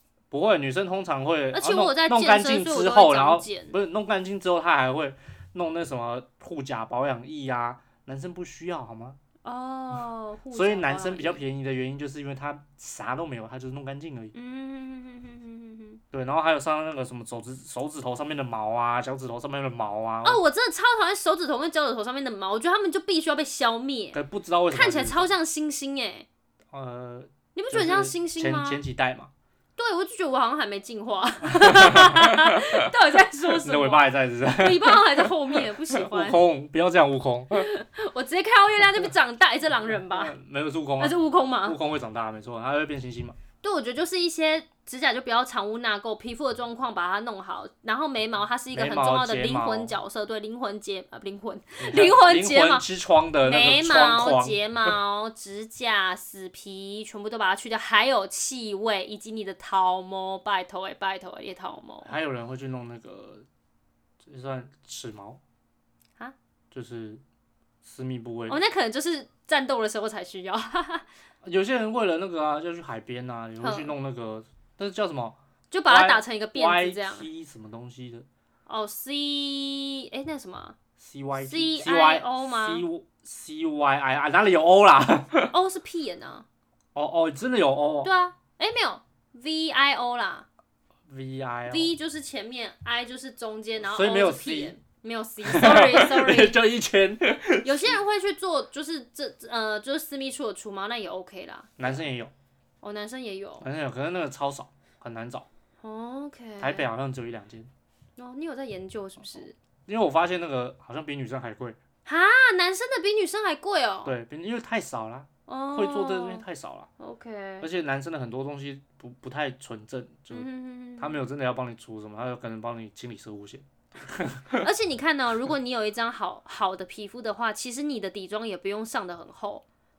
不会，女生通常会，而啊且弄我在弄干健身，净所以我之都会后，然长后茧。不是弄干净之后，她还会弄那什么护甲保养液啊，男生不需要好吗？哦，护所以甲男保生养比较液便宜的原因，就是因为他啥都没有，他就是弄干净而已。嗯嗯，对，然后还有上那个什么手指手指头上面的毛啊，脚趾头上面的毛啊，哦，我真的超讨厌手指头跟脚趾头上面的毛，我觉得他们就必须要被消灭，可不知道为什么看起来就是超像星星哎、呃，你不就觉得很像是星星前吗？前几代嘛，对，我就觉得我好像还没进 化，到底在说你什的么？尾巴还在是不是？尾巴好像还在后面，不喜 悟欢。空，不要这样，悟空，我直接看到月亮就被长大，也是狼人吧？没 有是悟空那、啊是，悟空吗悟？空会长大，没错，他会变星星嘛。对，我觉得就是一些指甲就不要藏污纳垢，皮肤的状况把它弄好，然后眉毛它是一个眉很毛重要的睫灵毛魂角色，对，灵魂睫啊灵魂你看灵魂灵睫毛魂之窗的那眉个窗毛、框，睫 毛、指甲、死皮，全部都把它去掉，还有气味以及你的桃毛，拜托哎，拜托哎，你的桃毛还有人会去弄那个，这算齿毛啊？就是私密部位哦，那可能就是战斗的时候才需要。 有些人为了那个啊，要去海边啊，也会去嗯弄那个，那是叫什么就把它 Y- 打成一个辫 Y 子这样。 T 什么东西的哦，C，哎、那什么啊 C Y C C I Y O 吗 C C Y I 啊，哪里有 O 啦？ ？O 是屁眼啊？哦哦，真的有 O 哦对啊，哎、没有，V I O 啦 V I O， ，V 就是前面，I 就是中间，然后所以没有 O 是屁 C 眼。没有 C，sorry，sorry，就一圈，有些人会去做，就是这呃，就是私密处的除毛，那也 OK 啦。男生也有，哦，男生也有男生有，可是那个超少，很难找， ，OK。台北好像只有一两间。哦，你有在研究是不是？因为我发现那个好像比女生还贵，啊，男生的比女生还贵哦。对，比因为太少了，哦，会做这个东西太少了， OK。而且男生的很多东西不不太纯正，就嗯他没有真的要帮你除什么，他有可能帮你清理射物线。嗯而且你看呢、如果你有一张好好的皮肤的话，其实你的底妆也不用上的很厚，